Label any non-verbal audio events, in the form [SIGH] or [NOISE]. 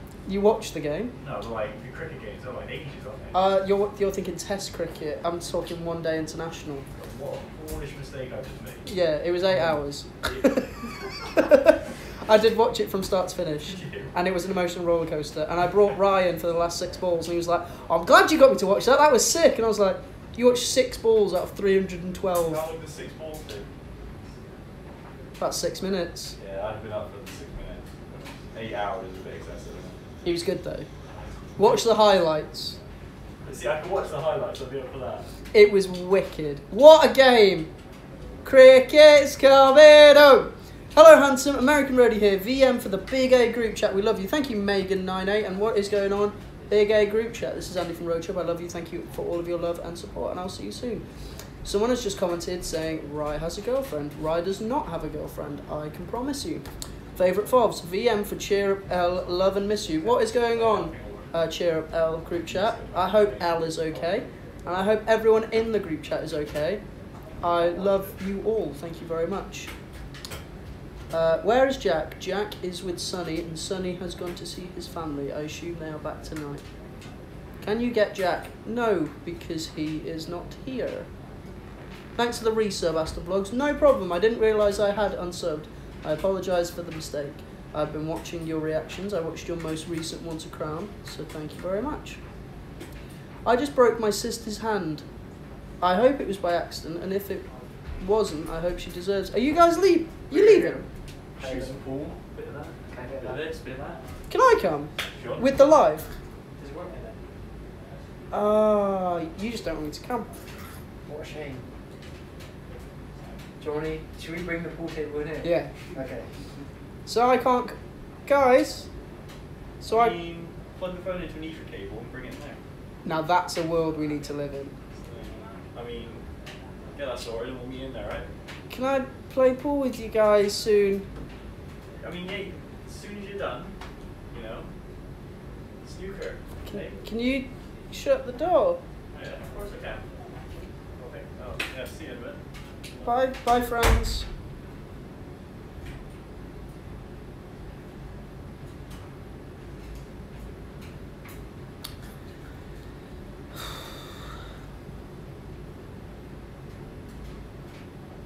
You watched the game. No, but like the cricket games are like ages, aren't they? Uh, you're you're thinking Test cricket. I'm talking one day international. what a foolish mistake I just made. Yeah, it was eight hours. [LAUGHS] I did watch it from start to finish, and it was an emotional roller coaster. And I brought Ryan for the last six balls, and he was like, "I'm glad you got me to watch that. That was sick." And I was like, "You watched six balls out of 312. How long the six balls do? About six minutes." Yeah, I'd have been up for the six minutes. Eight hours is a bit excessive. He was good though. Watch the highlights. See, I can watch the highlights. I'll be up for that. It was wicked. What a game! Cricket's coming home. Hello, handsome American Roadie here. VM for the Big A group chat. We love you. Thank you, Megan98. And what is going on? Big A group chat. This is Andy from Road Trip. I love you. Thank you for all of your love and support, and I'll see you soon. Someone has just commented saying Rye has a girlfriend. Rye does not have a girlfriend. I can promise you. Favorite fobs. VM for Cheer Up L. Love and Miss You. What is going on? Uh, Cheer Up L group chat. I hope L is okay, and I hope everyone in the group chat is okay. I love you all. Thank you very much. Uh, where is Jack? Jack is with Sunny, and Sunny has gone to see his family. I assume they are back tonight. Can you get Jack? No, because he is not here. Thanks for the resub, Astor Vlogs. No problem. I didn't realise I had unsubbed. I apologise for the mistake. I've been watching your reactions. I watched your most recent one to Crown, so thank you very much. I just broke my sister's hand. I hope it was by accident, and if it wasn't, I hope she deserves. Are you guys leave? You leaving? Shoot some pool. Bit of that. Can I Bit of this. Bit of that. Can I come Sure. with the live? Does it work in there? Ah, you just don't want me to come. What a shame. Do you want me, should we bring the pool table in here? Yeah. Okay. So I can't, c- guys. So I I mean, plug the phone into an Ether cable and bring it in there. now that's a world we need to live in. I mean, get that sorted and we'll meet in there, right? Can I play pool with you guys soon? I mean, yeah, as soon as you're done, you know, snooker. Can, Hey? can you shut the door? Oh, yeah, of course I can. Okay. Oh, yeah, see you in a bit. Bye, bye, friends.